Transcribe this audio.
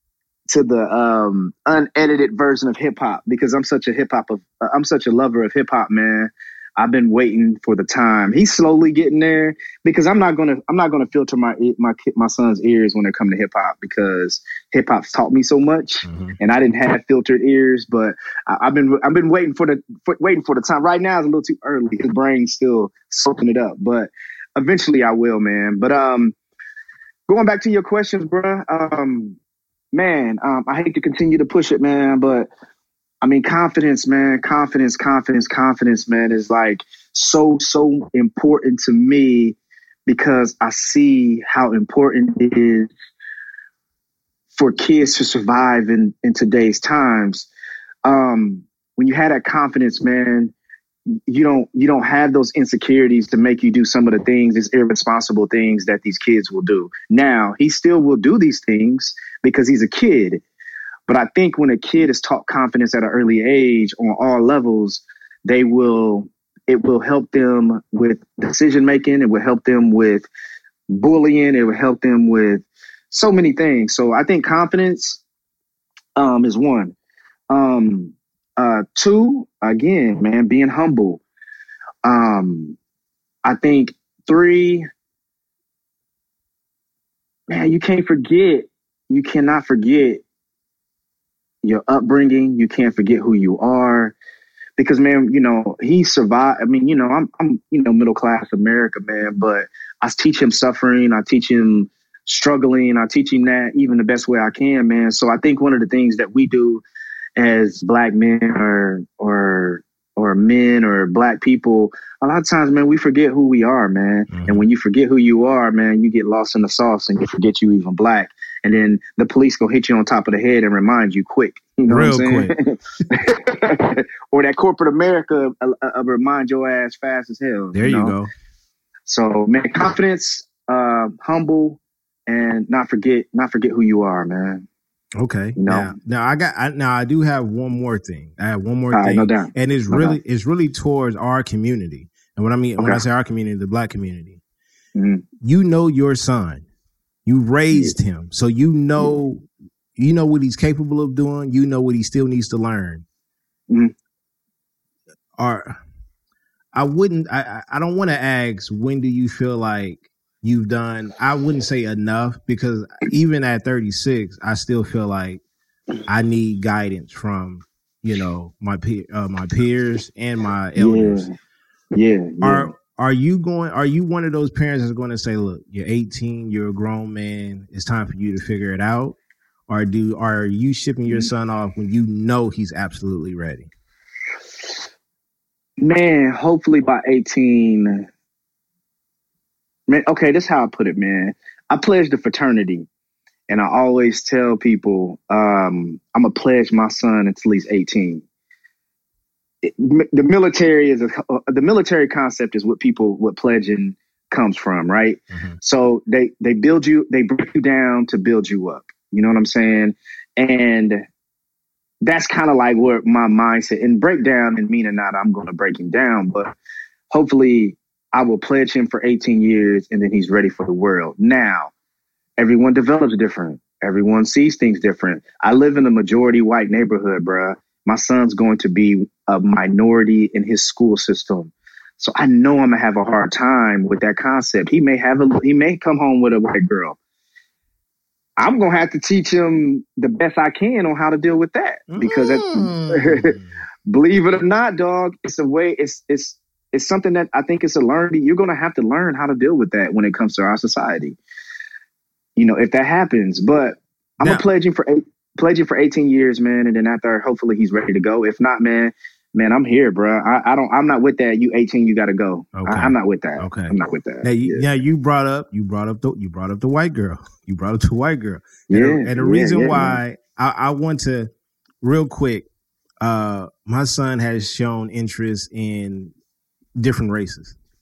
to the um, unedited version of hip hop because I'm such a hip hop of uh, I'm such a lover of hip hop, man. I've been waiting for the time. He's slowly getting there because I'm not gonna I'm not gonna filter my my my son's ears when they come to hip hop because hip hop's taught me so much, mm-hmm. and I didn't have filtered ears. But I, have been I've been waiting for the for, waiting for the time. Right now is a little too early. His brain's still soaking it up, but eventually I will, man. But um, going back to your questions, bro. Um, man, um, I hate to continue to push it, man, but I mean, confidence, man, confidence, confidence, confidence, man, is like so, so important to me because I see how important it is for kids to survive in, in today's times. Um, when you have that confidence, man, you don't you don't have those insecurities to make you do some of the things, these irresponsible things that these kids will do. Now, he still will do these things because he's a kid. But I think when a kid is taught confidence at an early age on all levels, they will it will help them with decision making, it will help them with bullying, it will help them with so many things. So I think confidence um, is one. Um, uh, two, again, man, being humble. Um, I think three, man, you can't forget, you cannot forget your upbringing. You can't forget who you are. Because man, you know, he survived. I mean, you know, I'm I'm, you know, middle class America, man, but I teach him suffering, I teach him struggling, I teach him that even the best way I can, man. So I think one of the things that we do as black men or or or men or black people, a lot of times, man, we forget who we are, man. Mm-hmm. And when you forget who you are, man, you get lost in the sauce and you forget you even black. And then the police go hit you on top of the head and remind you quick. You know Real what I'm saying? quick. or that corporate America uh, uh, remind your ass fast as hell. There you, know? you go. So man, confidence, uh, humble, and not forget, not forget who you are, man. Okay. No. Now, now I got I, now I do have one more thing. I have one more thing, no doubt. and it's no really doubt. it's really towards our community. And what I mean okay. when I say our community, the black community, mm-hmm. you know your son, you raised yeah. him, so you know yeah. you know what he's capable of doing. You know what he still needs to learn. Or I wouldn't. I I don't want to ask when do you feel like you've done i wouldn't say enough because even at 36 i still feel like i need guidance from you know my peer uh, my peers and my elders yeah. yeah, yeah. are are you going are you one of those parents that's going to say look you're 18 you're a grown man it's time for you to figure it out or do are you shipping your son off when you know he's absolutely ready man hopefully by 18 man, okay, this is how I put it, man. I pledge the fraternity. And I always tell people, um, I'm gonna pledge my son until he's 18. It, the military is a, uh, the military concept is what people what pledging comes from, right? Mm-hmm. So they they build you, they break you down to build you up. You know what I'm saying? And that's kind of like what my mindset and breakdown and meaning not I'm going to break him down, but hopefully I will pledge him for 18 years and then he's ready for the world. Now, everyone develops different. Everyone sees things different. I live in a majority white neighborhood, bruh. My son's going to be a minority in his school system. So I know I'm gonna have a hard time with that concept. He may have a he may come home with a white girl. I'm gonna have to teach him the best I can on how to deal with that because mm. believe it or not, dog, it's a way. It's it's it's something that I think is a learning. You're going to have to learn how to deal with that when it comes to our society. You know, if that happens, but I'm now, a pledging for eight, pledging for 18 years, man, and then after, hopefully, he's ready to go. If not, man, man, I'm here, bro. I, I don't. I'm not with that. You 18, you got to go. Okay. I, am not with that. Okay, I'm not with that. Now, you, yeah. now you brought up, you brought up the, you brought up the white girl. You brought up the white girl. And yeah, the, and the yeah, reason yeah, why I, I want to, real quick, uh, my son has shown interest in different races